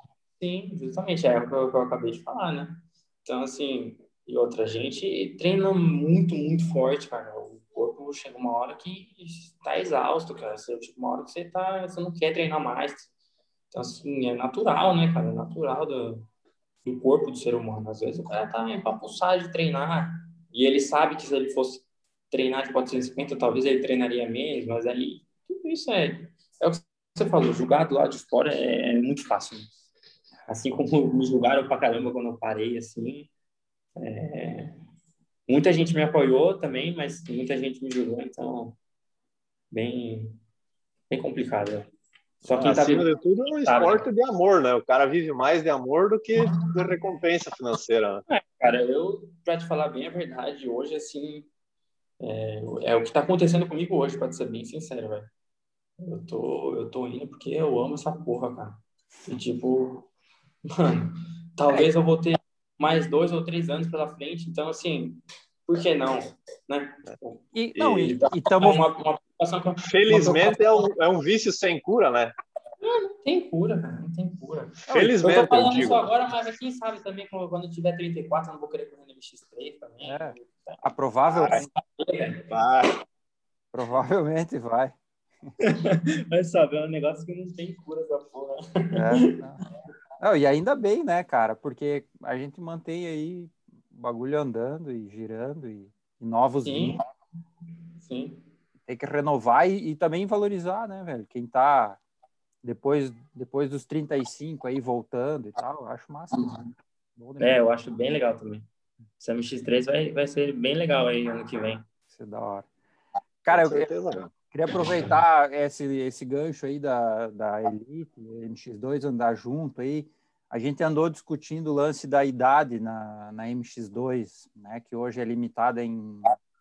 Sim, justamente, é o que eu, que eu acabei de falar, né? Então, assim, e outra gente treina muito, muito forte, cara. O corpo chega uma hora que está exausto, cara. Chega uma hora que você tá, você não quer treinar mais então, assim, é natural, né, cara? É natural do, do corpo do ser humano. Às vezes o cara tá empapuçado de treinar e ele sabe que se ele fosse treinar de 450, talvez ele treinaria menos, mas aí tudo isso é, é o que você falou, julgar do lado de fora é, é muito fácil. Né? Assim como me julgaram pra caramba quando eu parei, assim. É... Muita gente me apoiou também, mas muita gente me julgou, então bem, bem complicado. Né? Só que Acima tá... de tudo é um esporte de amor, né? O cara vive mais de amor do que de recompensa financeira. Né? É, cara, eu, pra te falar bem a verdade, hoje, assim, é, é o que tá acontecendo comigo hoje, pra ser bem sincero, velho. Eu tô, eu tô indo porque eu amo essa porra, cara. E, tipo, mano, talvez eu vou ter mais dois ou três anos pela frente, então, assim, por que não, né? E, não, e, e, e tamo... uma, uma Felizmente é um, é um vício sem cura, né? Não, não tem cura, cara. Não tem cura. Felizmente, eu tô falando eu isso agora, mas quem sabe também quando eu tiver 34 eu não vou querer correr no MX3 também. É. A provavelmente. Vai. Provavelmente vai. vai saber, é um negócio que não tem cura essa porra. É, não. não, e ainda bem, né, cara? Porque a gente mantém aí o bagulho andando e girando e, e novos Sim. Sim tem que renovar e, e, também valorizar, né, velho? Quem tá depois, depois dos 35 aí voltando e tal, acho massa. Uhum. É, eu acho bem legal também. O MX3 vai, vai ser bem legal aí ano que vem. Isso é da hora. Cara, eu, eu queria aproveitar esse, esse gancho aí da, da Elite, MX2 andar junto aí. A gente andou discutindo o lance da idade na, na MX2, né, que hoje é limitada em